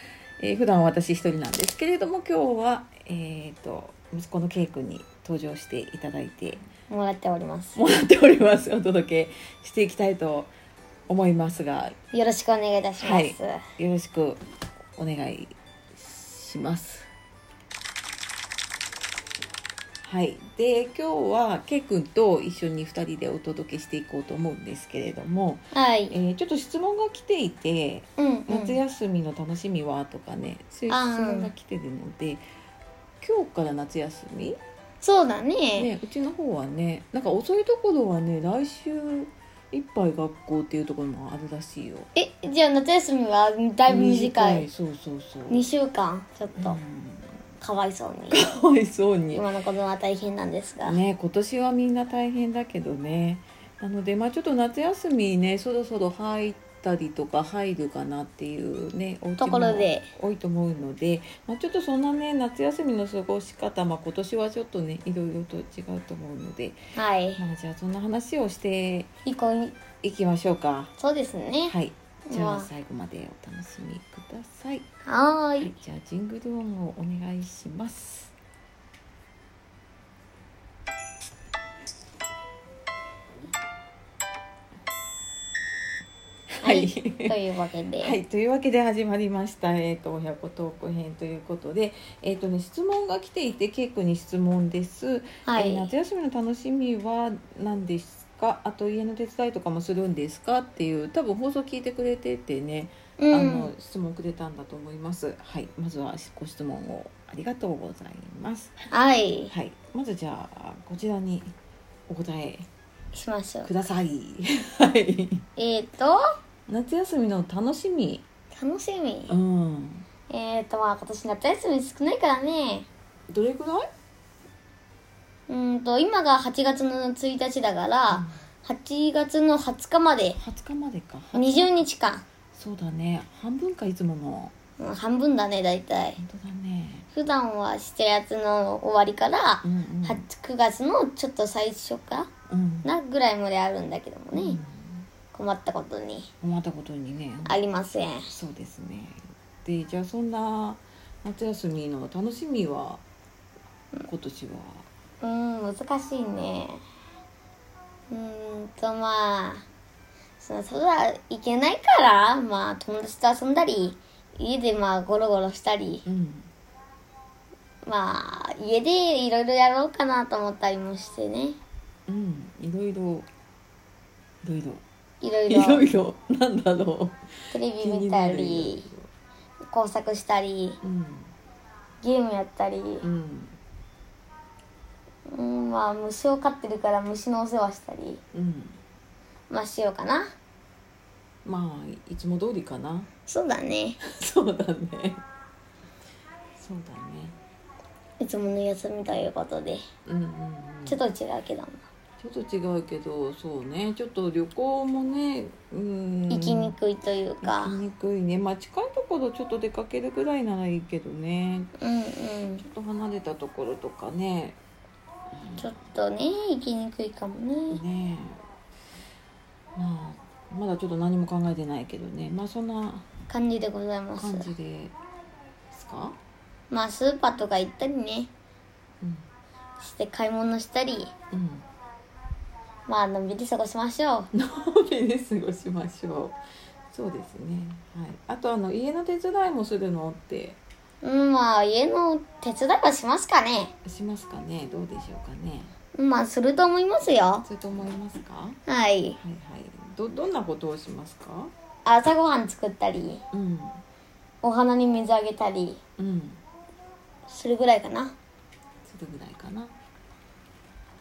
えー普段は私一人なんですけれども、今日は、えーっと、息子のけいくんに登場していただいて、もらっております。もらっております。お届けしていきたいと思いますが、よろしくお願いいたします。よろしくお願いします。はい、で今日はケイ君と一緒に2人でお届けしていこうと思うんですけれども、はい。えーちょっと質問が来ていてうん、う「夏ん。休みの楽しみは?」とかねそういう質問が来てるので今日から夏休み、そうだね。ね、うちの方はねなんか遅いところはね来週いっぱい学校っていうところもあるらしいよ。え、じゃあ夏休みはだいぶ短い。そうそうそう二週間、ちょっうとんかわいそうに。かわいそうに今の子供は大変なんですが。ね今年はみんな大変だけどねなのでまあちょっと夏休みねそろそろ入ったりとか入るかなっていうねお家もところで多いと思うので、まあ、ちょっとそんなね夏休みの過ごし方、まあ、今年はちょっとねいろいろと違うと思うので、はい。まあ、じゃあそんな話をしていい子に。いきましょうかそうですね。はいじゃまああ最後までお楽しみくださいははーいい。、じゃあジングル音をお願いします。はい、というわけで。はい、というわけで始まりました、えー、と親子トーク編ということで、えーとね、質問が来ていてケイ君に質問です、はえーい。夏休みの楽しみは何ですかあと家の手伝いとかもするんですかっていう多分放送聞いてくれててね、うあのん。質問くれたんだと思います、はい、まずはご質問をありがとうございますはい。はい、まずじゃあこちらにお答えしましょうく。ださい。 はい。えっ、ー、と、夏休みの楽しみ。楽しみう。ん。えっ、ー、と、まあ今年夏休み少ないからね。どれくらい？うーんと今が8月の1日だから、8月の20日まで二十日までか。 20日間、そうだね。半分かいつもの。うん、半分だね大体本当だね。普段は7月の終わりから、うんうん。は9月のちょっと最初かうん。なぐらいまであるんだけどもね、うん困ったことに困ったことにね。ありませんそうですね。で、じゃあそんな夏休みの楽しみは今年は。うん難しいねうーんとまあそのそれはいけないからまあ友達と遊んだり家でまあゴロゴロしたりうん。まあ家でいろいろやろうかなと思ったりもしてねうん。いろいろ。いろいろ。いろいいろろいろ。なんだろう。テレ気ビに見なたるり工作したりうんゲームやったりうんうんまあ虫を飼ってるから虫のお世話したりうんまあしようかなまあいつも通りかな そうだねそうだねそうだねいつもの休みということでうんうん、うん、ちょっと違うけどもちょっと違うけどそうねちょっと旅行もねうん行きにくいというか行きにくいねまあ近いところちょっと出かけるぐらいならいいけどねうんうんちょっと離れたところとかねちょっとね行きにくいかもねねえまあまだちょっと何も考えてないけどねまあそんな感じでございます感じですか、まあスーパーとか行ったりねうんして買い物したりうんまあのんびり過ごしましょうのんびり過ごしましょう。そうですね。はい。あとあの家の手伝いもするのってうん、まあ家の手伝いはしますかねしますかね。どうでしょうかね。まあすると思いますよそれと思いますか。ははいいはい。どどんなことをしますか。朝ごはん作ったりうんお花に水あげたりうん。するぐらいかなそれぐらいかな。